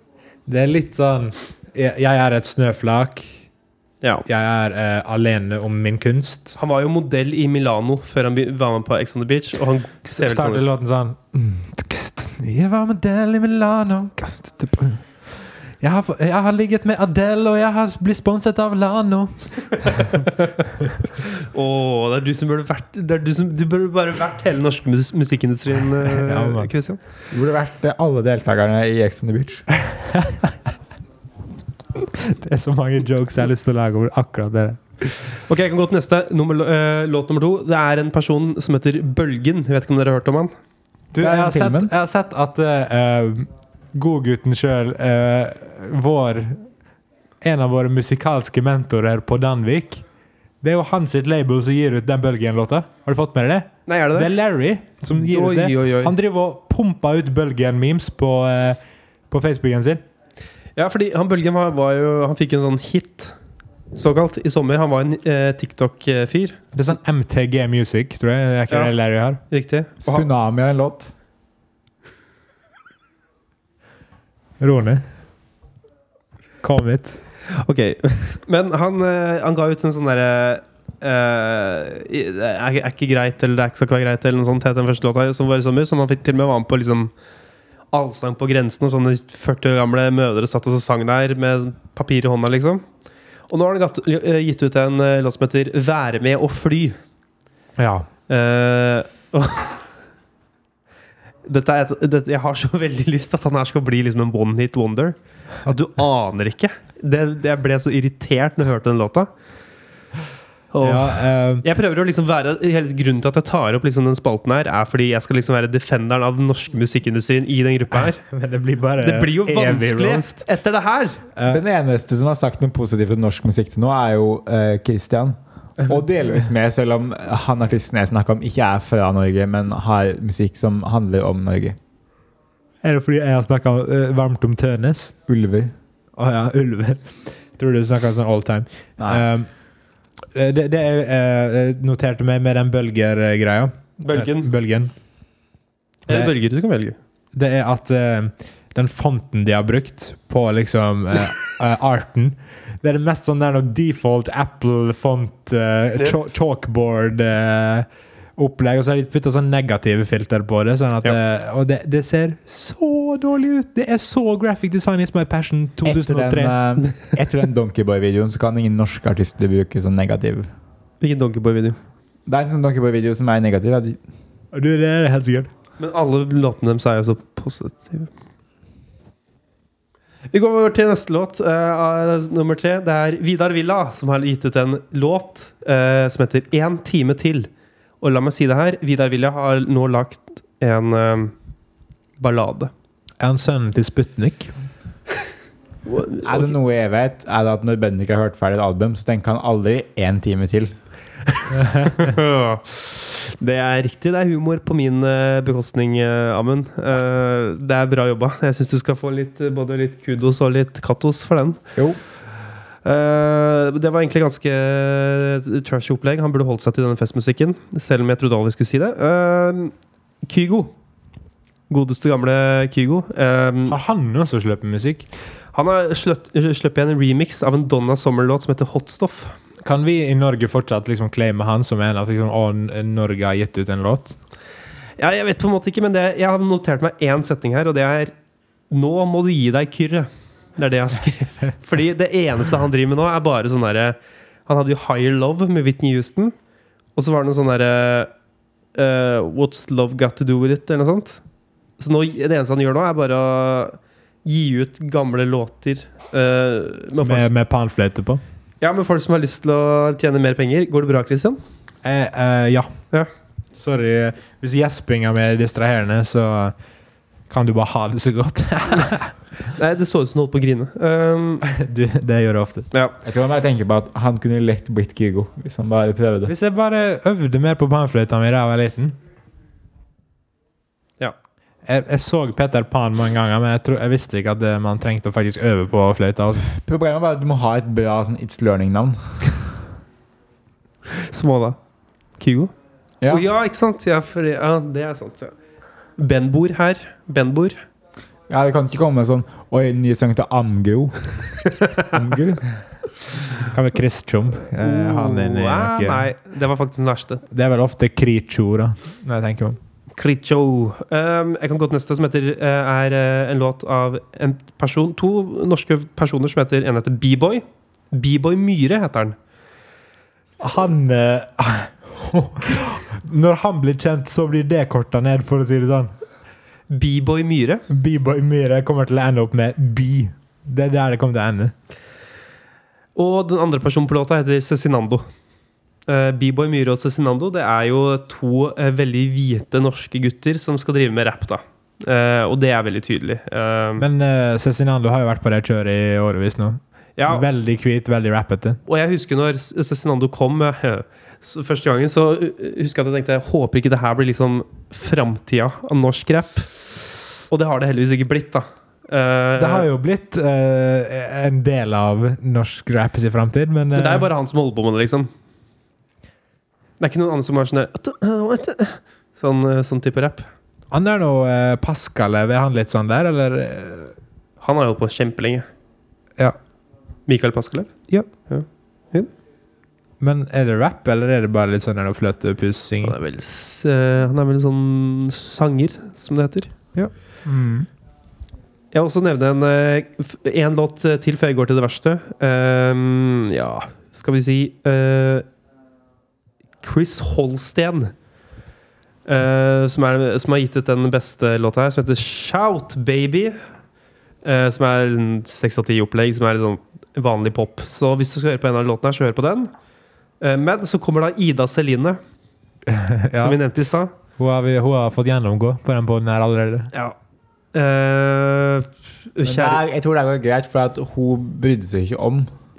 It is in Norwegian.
Det er litt sånn Jeg, jeg er et snøflak. Ja. Jeg er eh, alene om min kunst. Han var jo modell i Milano før han be- var med på Ex on the Beach, og han ser veldig Starter sånn ut. låten sånn Jeg var modell i Milano jeg har, jeg har ligget med Adele, og jeg har blitt sponset av Lano. Åh, det er du som burde vært det er du, som, du burde bare vært hele norske mus musikkindustrien, eh, Ja, men- Christian. Det burde vært eh, alle deltakerne i Ex on the Beach. Det er så mange jokes jeg har lyst til å lage over akkurat det. Ok, jeg kan gå til neste. Nummer, eh, låt nummer to. Det er en person som heter Bølgen. Jeg vet ikke om dere har hørt om han? Du, Det er jeg har, sett, filmen. jeg har sett at eh, godgutten sjøl, vår En av våre musikalske mentorer på Danvik Det er jo hans sitt label som gir ut den Bølgen-låta. Har du fått med deg det? Nei, er det Det det? er Larry som gir ut det. Oi, oi, oi. Han driver og pumper ut Bølgen-memes på, eh, på Facebooken sin. Ja, fordi han Bølgen var, var jo Han fikk en sånn hit, såkalt, i sommer. Han var en eh, TikTok-fyr. Det er sånn MTG Music, tror jeg. Det er ikke Ja. det Larry har. Riktig. Og han, Tsunami er en låt. Ro ned. Kom hit. Ok, Men han, eh, han ga ut en sånn derre eh, i- det er, er ikke greit, eller det er ikke skal ikke være greit, eller noe sånt, het den første låta som var i sommer. Som han fikk til og med være med på liksom Allsang på grensen, og sånne 40 år gamle mødre satt og så sang der med papir i hånda, liksom. Og nå har han gatt, eh, gitt ut en eh, låt som heter 'Være med og fly'. Ja. Eh, og dette er et, dette, jeg har så veldig lyst til at han her skal bli liksom en one hit wonder. At du aner ikke. Det, det, jeg ble så irritert når jeg hørte den låta. Og Ja, eh, Jeg prøver å liksom være hele Grunnen til at jeg tar opp liksom den spalten her, er fordi jeg skal liksom være defenderen av den norske musikkindustrien i den gruppa her. men det blir bare Det blir jo evig vanskelig roast. etter det her! Ja. Den eneste som har sagt noe positivt om norsk musikk til nå, er jo eh, Christian. Og delvis med, selv om han artisten jeg snakker om, ikke er fra Norge, men har musikk som handler om Norge. Er det fordi jeg har snakka varmt om Tønes? Ulver. Å ja, ulver. Tror du snakka sånn all time. Nei. Eh, det, det jeg eh, noterte meg med den bølger-greia Bølgen. Eh, Bølgen. Eller bølger du kan velge. Det er at eh, den fonten de har brukt på liksom eh, eh, arten Det er det mest sånn der noe default Apple-font, eh, Ja. chalk- chalkboard eh, Opplegg, og så har de putta sånn negative filter på det. Sånn at, Ja. eh, og det, det ser så dårlig ut! Det er så graphic design is my passion Etter 2003. den, eh, etter den Donkeyboy-videoen så kan ingen norske artister bruke som negativ. Hvilken Donkeyboy-video? Det er en sånn Donkeyboy-video som er negativ. ja. De- Du, det er helt sikkert. Men alle låtene deres er jo så positive. Vi går over til neste låt, eh, av nummer tre. Det er Vidar Villa som har gitt ut en låt eh, som heter 'Én time til'. Og la meg si det her, Vidar Villa har nå lagt en eh, ballade. Er han sønnen til Sputnik? Er det noe jeg vet, er det at når Bendik har hørt ferdig et album, så tenker han aldri én time til. det er riktig. Det er humor på min eh, bekostning, eh, Amund. Eh, det er bra jobba. Jeg syns du skal få litt, eh, både litt kudos og litt kattos for den. Jo. Eh, det var egentlig ganske eh, trashy opplegg. Han burde holdt seg til denne festmusikken, selv om jeg trodde aldri skulle si det. Eh, Kygo. Godeste gamle Kygo. Eh, Har han også sluppet musikk? han har sløtt- eh, sluppet igjen en remix av en Donna Summer-låt som heter Hot Stuff. Kan vi i Norge fortsatt liksom claime han som en av liksom, å, N- Norge har gitt ut en låt? Ja, jeg vet på en måte ikke, men det, jeg har notert meg én setning her, og det er Nå må du gi deg kyrre. Det er det jeg har skrevet. Fordi det eneste han driver med nå, er bare sånn derre Han hadde jo Higher Love med Whitney Houston, og så var det noe sånn derre eh, What's love got to do with it? eller noe sånt. Så nå, det eneste han gjør nå, er bare å gi ut gamle låter. eh, med folk, Med, med panfløyte på? ja, med folk som har lyst til å tjene mer penger. Går det bra, Christian? Eh, eh, ja. Ja. Sorry. Hvis gjespinga mi er distraherende, så kan du bare ha det så godt. Nei, det så ut som du holdt på å grine. Um, Du, det gjør jeg ofte. ja. Jeg tror han bare tenker på at han kunne lett blitt Kygo hvis han bare prøvde. Hvis jeg bare øvde mer på panfløyta mi da jeg var liten Ja. Jeg, jeg så Peter Pan mange ganger, men jeg, tror, jeg visste ikke at eh, man trengte å faktisk øve på fløyta. Altså. Problemet er bare at du må ha et bra sånn It's Learning-navn. Småla. Kygo? Ja. Ja. ja, ikke sant? Ja, for, ja, det er sant. Ja. Benbor her. Benbor. Ja, Det kan ikke komme sånn Oi, ny sang til Amgro. Amgro? Kan være Chris Tjom. Eh, han er inne i Ah, noe- Nei, det var faktisk den verste. Det er vel ofte Kricho, da, når jeg tenker om. Kricho. Um, jeg kan gå til neste, som heter eh, er eh, en låt av en person To norske personer som heter En heter B-Boy. B-Boy Myhre heter han. Han eh, Når han blir kjent, så blir det korta ned, for å si det sånn. B-Boy Myhre. B-boy Myhre kommer til å ende opp med B. Det er der det kommer til å ende. Og den andre personen på låta heter Cezinando. Eh, B-Boy Myhre og Cezinando Det er jo to eh, veldig hvite norske gutter som skal drive med rap. da Eh, Og det er veldig tydelig. Eh, Men uh, Cezinando har jo vært på det kjøret i årevis nå. ja, Veldig hvit, veldig rappete. og jeg husker når Ce- Cezinando kom eh, så første gangen, så eh, husker jeg at jeg tenkte jeg håper ikke det her blir liksom framtida av norsk rap. Og det har det heldigvis ikke blitt, da. Eh, Det har jo blitt eh, en del av norsk rap sin framtid, men Men det er eh, jo bare han som holder på med det, liksom. Det er ikke noen andre som har sånn der Sånn, eh, sånn type rap. Han er nå uh, Pascal, er han litt sånn der, eller? eh, Han har holdt på kjempelenge. Ja. Mikael Paskelev? Men er det rap, eller er det bare litt sånn der fløtepussing? Han er vel s- eh, Han er vel sånn sanger, som det heter. Mm. Jeg vil også nevne en, eh, f- en låt eh, til før jeg går til det verste. Ehm, ja, skal vi si eh, Chris Holsten. eh, som, er, som har gitt ut den beste låta her, som heter 'Shout Baby'. eh, som er en seks av ti opplegg, som er litt sånn vanlig pop. Så hvis du skal høre på en av låtene her, så hør på den. Eh, Men så kommer da Ida Celine, ja. som vi nevnte i stad. Hun, har vi, hun har fått gjennomgå på den poden her allerede. Ja. Eh, Men kjære der, jeg tror det går greit, for at hun brydde seg ikke om.